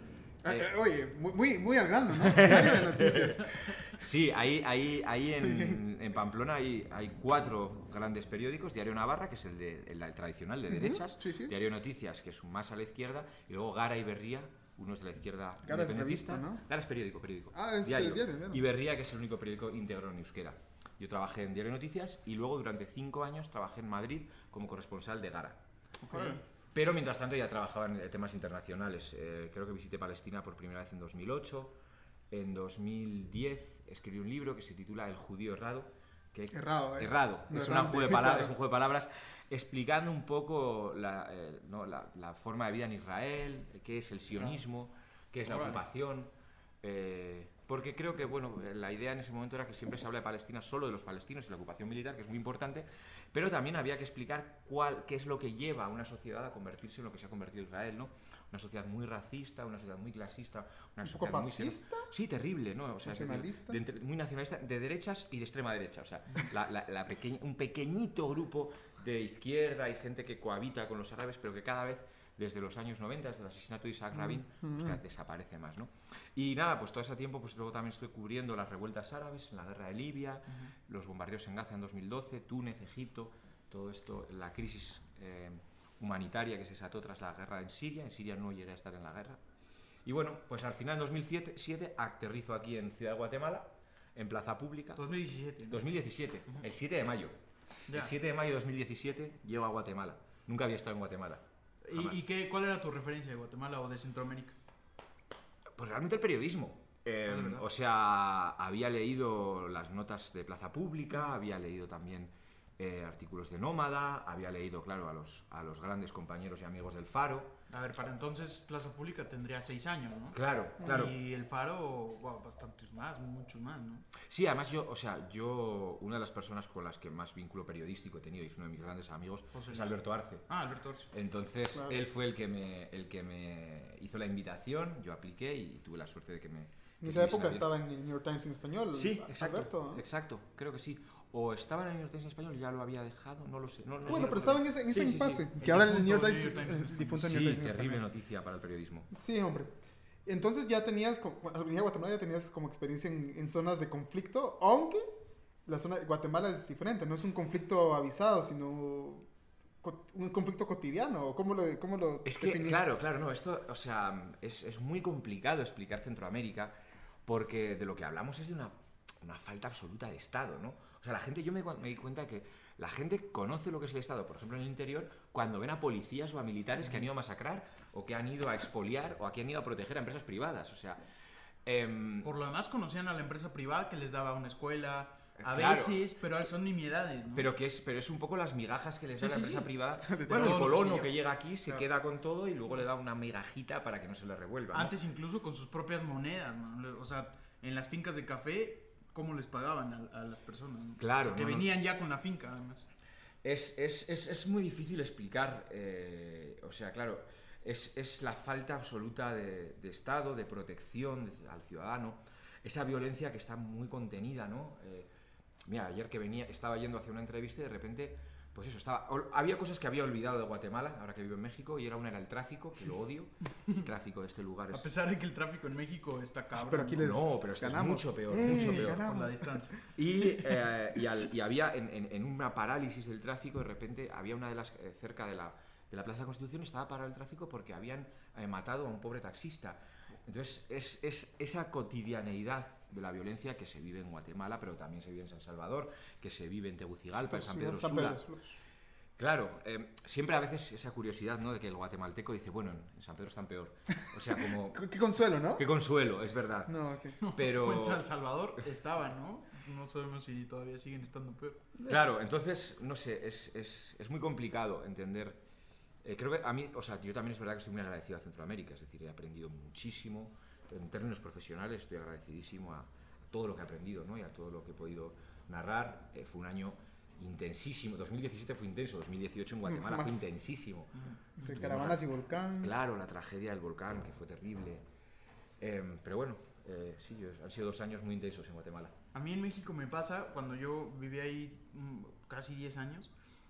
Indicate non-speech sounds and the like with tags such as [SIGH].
Ah, Eh, eh, oye, muy, muy, al grano, ¿no? [LAUGHS] Diario de noticias. Sí, ahí, ahí, ahí en, en Pamplona hay, hay cuatro grandes periódicos. Diario Navarra, que es el, de, el, el tradicional de derechas. sí, sí. Diario Noticias, que es un más a la izquierda. Y luego Gara y Berría, uno es de la izquierda Gara es independentista. revista, ¿no? Gara es periódico, periódico. Ah, es, eh, diario, diario. Y Berría, que es el único periódico íntegro en euskera. Yo trabajé en Diario Noticias y luego durante cinco años trabajé en Madrid como corresponsal de Gara. Órale. Pero mientras tanto ya trabajaba en eh, temas internacionales. Eh, creo que visité Palestina por primera vez en 2008. En 2010 escribí un libro que se titula El judío errado. Que, Errado, ¿eh? Errado. No es, un juego de palabras, claro. es un juego de palabras explicando un poco la, eh, no, la- la forma de vida en Israel, eh, qué es el sionismo, qué es la ocupación. eh, porque creo que bueno, eh, la idea en ese momento era que siempre se habla de Palestina solo de los palestinos y la ocupación militar, que es muy importante, pero también había que explicar cuál, qué es lo que lleva a una sociedad a convertirse en lo que se ha convertido Israel, ¿no? Una sociedad muy racista, una sociedad muy clasista, una ¿Un poco sociedad muy xeno- fascista? Sí, terrible, ¿no? O sea, ¿Nacionalista? de muy nacionalista, de derechas y de extrema derecha. O sea, la- la- la pequeña- un pequeñito grupo de izquierda y gente que cohabita con los árabes, pero que cada vez, desde los años 90, desde el asesinato de Isaac Rabin, pues que desaparece más, ¿no? Y nada, pues todo ese tiempo, pues luego también estoy cubriendo las revueltas árabes, en la guerra de Libia, los bombardeos en Gaza en 2012, Túnez, Egipto, todo esto, la crisis eh, humanitaria que se desató tras la guerra en Siria. En Siria no llegué a estar en la guerra. Y bueno, pues al final en 2007 siete, aterrizo aquí en Ciudad de Guatemala, en Plaza Pública. 2017. ¿no? 2017, el 7 de mayo. Ya. El 7 de mayo de 2017 llego a Guatemala. Nunca había estado en Guatemala. Jamás. ¿Y, y qué, cuál era tu referencia de Guatemala o de Centroamérica? Pues realmente el periodismo. Eh, Ah, ¿de verdad? o sea, había leído las notas de Plaza Pública, había leído también eh, artículos de Nómada, había leído, claro, a los, a los grandes compañeros y amigos del Faro. A ver, para entonces Plaza Pública tendría seis años, ¿no? Claro, claro. Y el Faro, wow, bastantes más, muchos más, ¿no? Sí, además yo, o sea, yo, una de las personas con las que más vínculo periodístico he tenido y es uno de mis grandes amigos José es. Alberto Arce. Ah, Alberto Orsi. Entonces, Claro. él fue el que, me, el que me hizo la invitación, yo apliqué y tuve la suerte de que me... En esa época estaba en el New York Times en español. Sí, Alberto, exacto, ¿no? exacto, creo que sí. O estaba en el New York Times en español, ya lo había dejado, no lo sé. No, no- Bueno, no pero estaba en ese, en ese Sí, sí, sí. impasse. El Que ahora el New York difunto Times. El difunto New Sí, York Times terrible español. noticia para el periodismo. Sí, hombre. Entonces ya tenías, al venir a Guatemala ya tenías como experiencia en, en zonas de conflicto, aunque la zona de Guatemala es diferente, no es un conflicto avisado, sino un conflicto cotidiano. ¿o ¿Cómo lo, cómo lo Es que, definís? claro, claro, no, esto, o sea, es, es muy complicado explicar Centroamérica porque de lo que hablamos es de una, una falta absoluta de Estado, ¿no? O sea, la gente, yo me, di cuenta que la gente conoce lo que es el Estado, por ejemplo, en el interior, cuando ven a policías o a militares que han ido a masacrar o que han ido a expoliar o a que han ido a proteger a empresas privadas, o sea... em, Por lo demás conocían a la empresa privada que les daba una escuela, a Claro. veces, pero son nimiedades, ¿no? Pero que es, pero es un poco las migajas que les da Sí, la empresa sí. privada. [LAUGHS] Bueno, el colono que llega aquí se Claro. queda con todo y luego le da una migajita para que no se le revuelva. ¿no? Antes incluso con sus propias monedas, ¿no? O sea, en las fincas de café, ¿cómo les pagaban a, a las personas? no? Claro, Que no, venían ya con la finca, además. Es, es, es, es muy difícil explicar, eh, o sea, claro, es, es la falta absoluta de, de Estado, de protección de- al ciudadano, esa violencia que está muy contenida, ¿no? Eh, mira, ayer que venía, estaba yendo hacia una entrevista y de repente, pues eso, estaba, había cosas que había olvidado de Guatemala, ahora que vivo en México, y era una era el tráfico, que lo odio, el [LAUGHS] tráfico de este lugar A es... pesar de que el tráfico en México está cabrón. Pero aquí ¿no? les No, pero esto es mucho peor, ¡Eh, mucho peor. ganamos! Por la distancia. [LAUGHS] Y, eh, y, al- y había en, en- en una parálisis del tráfico, de repente había una de las eh, cerca de la, de la Plaza de la Constitución, estaba parado el tráfico porque habían eh, matado a un pobre taxista. Entonces, es, es esa cotidianeidad de la violencia que se vive en Guatemala, pero también se vive en San Salvador, que se vive en Tegucigalpa, en San Pedro San Sula. Claro, eh, siempre a veces esa curiosidad, ¿no? De que el guatemalteco dice, bueno, en San Pedro están peor. O sea, como... [LAUGHS] Qué, consuelo, ¿no? Qué consuelo, es verdad. No, ok. Pero... O en San Salvador estaban, ¿no? No sabemos si todavía siguen estando peor. Claro, entonces, no sé, es, es, es muy complicado entender. eh, creo que a mí, o sea, yo también es verdad que estoy muy agradecido a Centroamérica, es decir, he aprendido muchísimo. En términos profesionales, estoy agradecidísimo a todo lo que he aprendido ¿no? y a todo lo que he podido narrar. Eh, fue un año intensísimo. 2017 fue intenso, 2018 en Guatemala fue Más. intensísimo. Entre Tuvimos caravanas y volcán. Claro, la tragedia del volcán, que fue terrible. Em, pero bueno, eh, sí, yo- han sido dos años muy intensos en Guatemala. A mí en México me pasa cuando yo viví ahí mm, casi 10 años.